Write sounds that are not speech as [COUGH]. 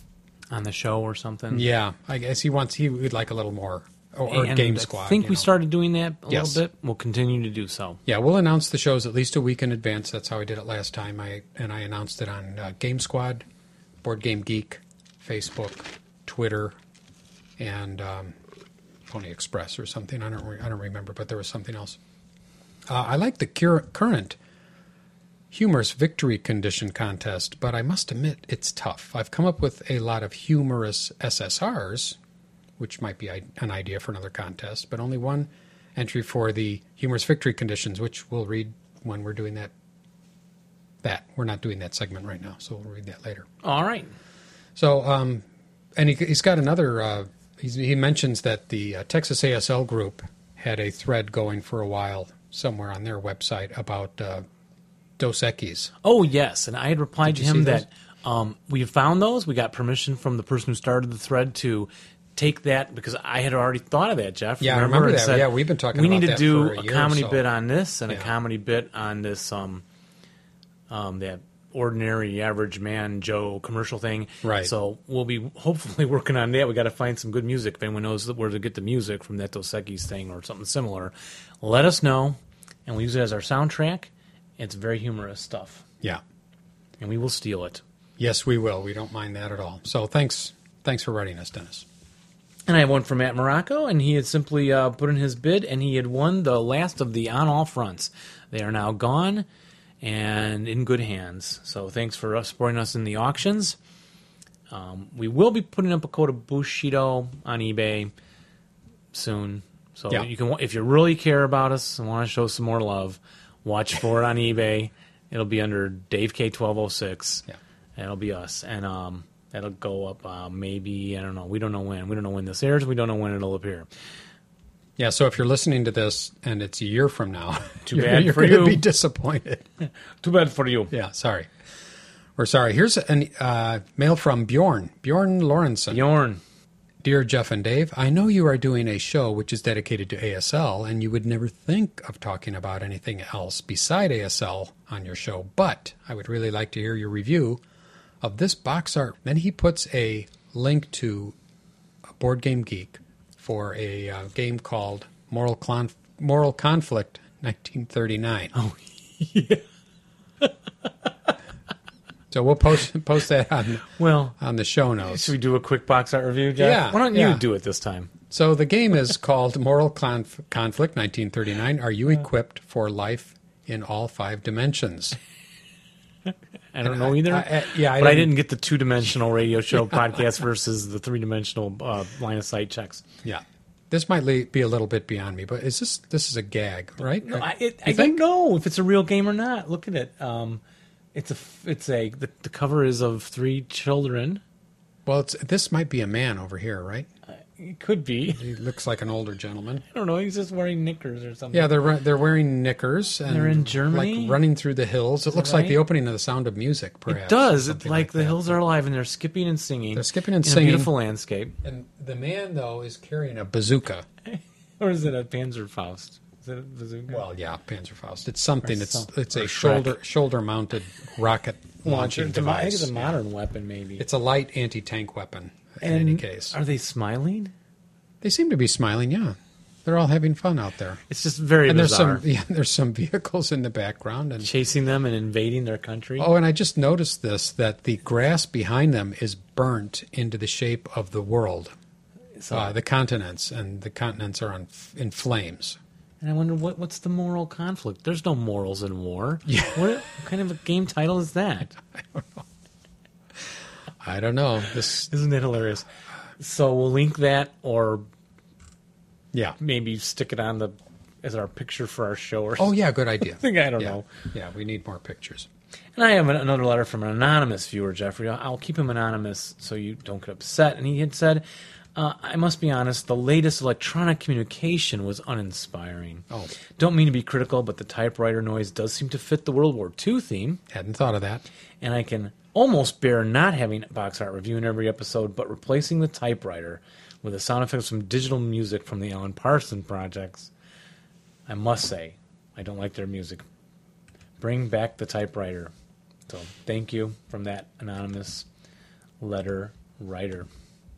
on the show or something. Yeah, I guess he wants he would like a little more or, or And Game Squad. I think you we know. started doing that a Yes. little bit. We'll continue to do so. Yeah, we'll announce the shows at least a week in advance. That's how I did it last time. I and I announced it on uh, Game Squad, Board Game Geek, Facebook, Twitter, and um, Pony Express or something. I don't re- I don't remember, but there was something else. Uh, I like the cur- current humorous victory condition contest, but I must admit it's tough. I've come up with a lot of humorous SSRs, which might be i- an idea for another contest, but only one entry for the humorous victory conditions, which we'll read when we're doing that. That we're not doing that segment right now, so we'll read that later. All right. So, um, and he, he's got another. Uh, he's, he mentions that the uh, Texas ASL group had a thread going for a while somewhere on their website about uh, Dos Equis. Oh yes, and I had replied to you see him those? that um, we found those. We got permission from the person who started the thread to take that because I had already thought of that, Jeff. Yeah, I remember and that. Yeah, we've been talking We about need to that do for a year or comedy so." bit on this and Yeah. a comedy bit on this um, um, that ordinary average man Joe commercial thing. Right. So we'll be hopefully [LAUGHS] working on that. We got to find some good music. If anyone knows where to get the music from that Dos Equis thing or something similar, let us know, and we'll use it as our soundtrack. It's very humorous stuff Yeah. and we will steal it. Yes, we will. We don't mind that at all. So thanks, thanks for writing us, Dennis. And I have one from Matt Morocco, and he had simply uh, put in his bid, and he had won the last of the on all fronts. They are now gone and in good hands. So thanks for uh, supporting us in the auctions. Um, we will be putting up a code of Bushido on eBay soon. So Yeah. you can, if you really care about us and want to show some more love, watch for it on eBay. It'll be under Dave K twelve oh six. Yeah. That'll be us, and um, that'll go up uh, maybe I don't know. We don't know when. We don't know when this airs. We don't know when it'll appear. Yeah. So if you're listening to this and it's a year from now, [LAUGHS] Too you're, bad you're for gonna you. be disappointed. Too bad for you. Yeah. Sorry. We're sorry. Here's a uh, mail from Bjorn Bjorn Lorenzen. Bjorn, Dear Jeff and Dave, I know you are doing a show which is dedicated to ASL, and you would never think of talking about anything else beside ASL on your show, but I would really like to hear your review of this box art. Then he puts a link to Board Game Geek for a uh, game called Moral, Conf- Moral Conflict 1939. Oh, [LAUGHS] yeah. so we'll post post that on, Well, on the show notes. should we do a quick box art review, Jeff? Yeah, Why don't yeah. you do it this time? So the game is [LAUGHS] called Moral Conf- Conflict 1939. Are you equipped for life in all five dimensions? I don't know either. I- I- yeah, I but I didn't- didn't get the two dimensional radio show [LAUGHS] podcast versus the three dimensional uh, line of sight checks. Yeah. This might le- be a little bit beyond me, but is this this is a gag, right? No, I, You it, I don't think? know if it's a real game or not. Look at it. Um, it's a f- it's a the, the cover is of three children. Well, it's, this might be a man over here, right? It could be. [LAUGHS] He looks like an older gentleman. I don't know. He's just wearing knickers or something. Yeah, they're re- they're wearing knickers and They're in Germany? like running through the hills. It looks like right? the opening of The Sound of Music, perhaps. it does. It, something like, the that. hills are alive, and they're skipping and singing. They're skipping and in singing. A beautiful landscape. And the man though is carrying a bazooka. Or is it a Panzerfaust? Is it a bazooka? Well, yeah, Panzerfaust. It's something. Or It's some- it's or a Shrek. shoulder shoulder mounted rocket launching it's a, mo- I think device. it's a modern weapon, maybe. It's a light anti tank weapon. In And any case, are they smiling? they seem to be smiling. Yeah, they're all having fun out there. It's just very And there's bizarre. some [LAUGHS] yeah, there's some vehicles in the background and. Chasing them and invading their country. Oh, and I just noticed this that the grass behind them is burnt into the shape of the world, So- uh, the continents, and the continents are on, in flames. And I wonder what what's the moral conflict? There's no morals in war. What, what kind of a game title is that? I don't know. This, Isn't that hilarious? So we'll link that, or [LAUGHS] yeah. maybe stick it on the as our picture for our show or Oh, yeah. Good idea. something. [LAUGHS] I don't yeah. know. Yeah, we need more pictures. And I have an- another letter from an anonymous viewer, Jeffrey. I'll- I'll keep him anonymous so you don't get upset. And he had said, uh, I must be honest, the latest electronic communication was uninspiring. Oh. Don't mean to be critical, but the typewriter noise does seem to fit the World War II theme. Hadn't thought of that. and I can almost bear not having box art review in every episode, but replacing the typewriter with the sound effects from digital music from the Alan Parsons projects. I must say, I don't like their music. Bring back the typewriter. So thank you from that anonymous letter writer. [LAUGHS]